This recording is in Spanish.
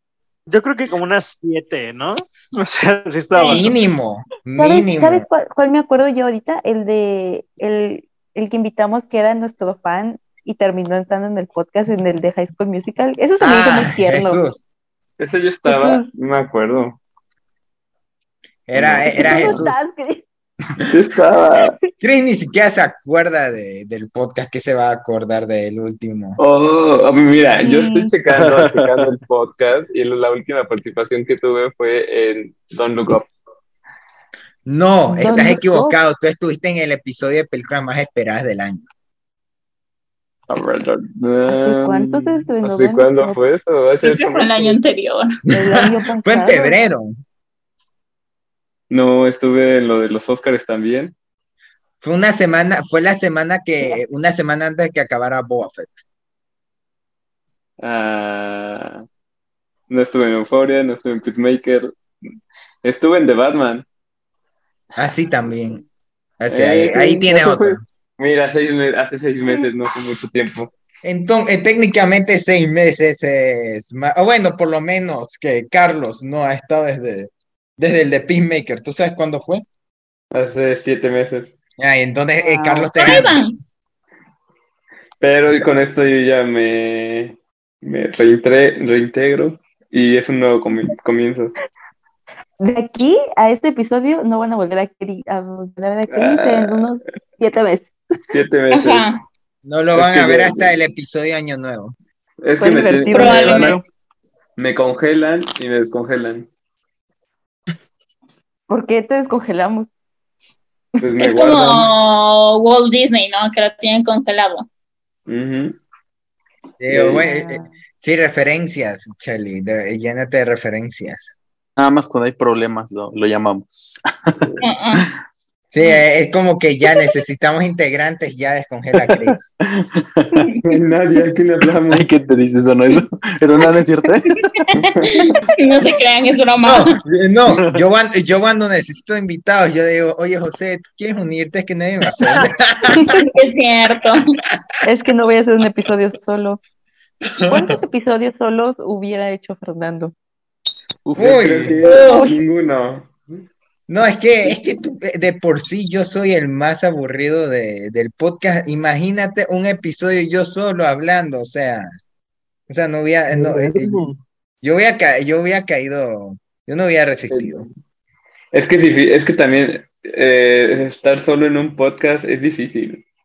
Yo creo que como unas siete, ¿no? O sea, sí estaba. bastante. Mínimo, ¿Sabes, mínimo. sabes cuál, cuál me acuerdo yo ahorita? El de el, el que invitamos que era nuestro fan y terminó entrando en el podcast en el de High School Musical. Eso se me hizo Ah, muy tierno. Jesús. Ese yo estaba, Ujú. no me acuerdo. Era, era ¿Cómo Jesús. estás, Cris? Yo estaba. Chris ni siquiera se acuerda de- del podcast que se va a acordar del último. Oh, mira, yo Mm. estoy checando, checando el podcast y la última participación que tuve fue en Don't Look Up. No, ¿Dónde estás estuvo? equivocado. Tú estuviste en el episodio de películas más esperadas del año. ¿Hace cuánto se estrenó Don't ¿Hace Look cuándo Up? fue eso? Hace Creo que ocho fue el meses. año anterior. El año pasado. Fue en febrero. No, estuve en lo de los Oscars también. Fue una semana, fue la semana que, una semana antes de que acabara Boba Fett. Ah, no estuve en Euphoria, no estuve en Peacemaker. Estuve en The Batman. Así también. Así, Eh, ahí, sí, ahí tiene eso otro. fue. Mira, seis me- hace seis meses, no fue mucho tiempo. Entonces, eh, técnicamente seis meses es ma- o bueno, por lo menos que Carlos no ha estado desde, desde el de Peacemaker. ¿Tú sabes cuándo fue? Hace siete meses. Ah, entonces eh, Wow. Carlos te Por ahí van. Pero con esto yo ya me, me reintre- reintegro y es un nuevo comi- comienzo. De aquí a este episodio no van a volver a Cris, a volver a ver a Cris en Ah. unos siete meses. Siete meses. Ajá. no lo Es van que a ver yo- hasta el episodio Año Nuevo. Es Fue que me, divertido. me Probablemente. van a- me congelan y me descongelan. ¿Por qué te descongelamos? Pues me Es guardan. como Walt Disney, ¿no? Que lo tienen congelado. Ujú. Eh, Sí. bueno, Ah, eh, sí, referencias, Charlie, de- eh, llénate de referencias. Nada más cuando hay problemas lo, lo llamamos. Ah, ah. Sí, eh, es es como que ya necesitamos integrantes, ya descongela Chris. No hay nadie a quien le hablamos. Ay, qué triste sonó eso. Pero no, no es cierto. ¿eh? No se crean, es broma. No, eh, no, yo cuando, yo cuando necesito invitados, yo digo, oye José, ¿tú quieres unirte? Es que nadie me acepta. Es cierto. Es que no voy a hacer un episodio solo. ¿Cuántos episodios solos hubiera hecho Fernando? Uf, Uy. Creo que ninguno. No, es que, es que tú- eh, de por sí yo soy el más aburrido de, del podcast. Imagínate un episodio yo solo hablando, o sea, o sea, no había, no, eh, eh, yo había, ca- yo había caído, yo no había resistido. Es que, es difí- es que también eh, estar solo en un podcast es difícil.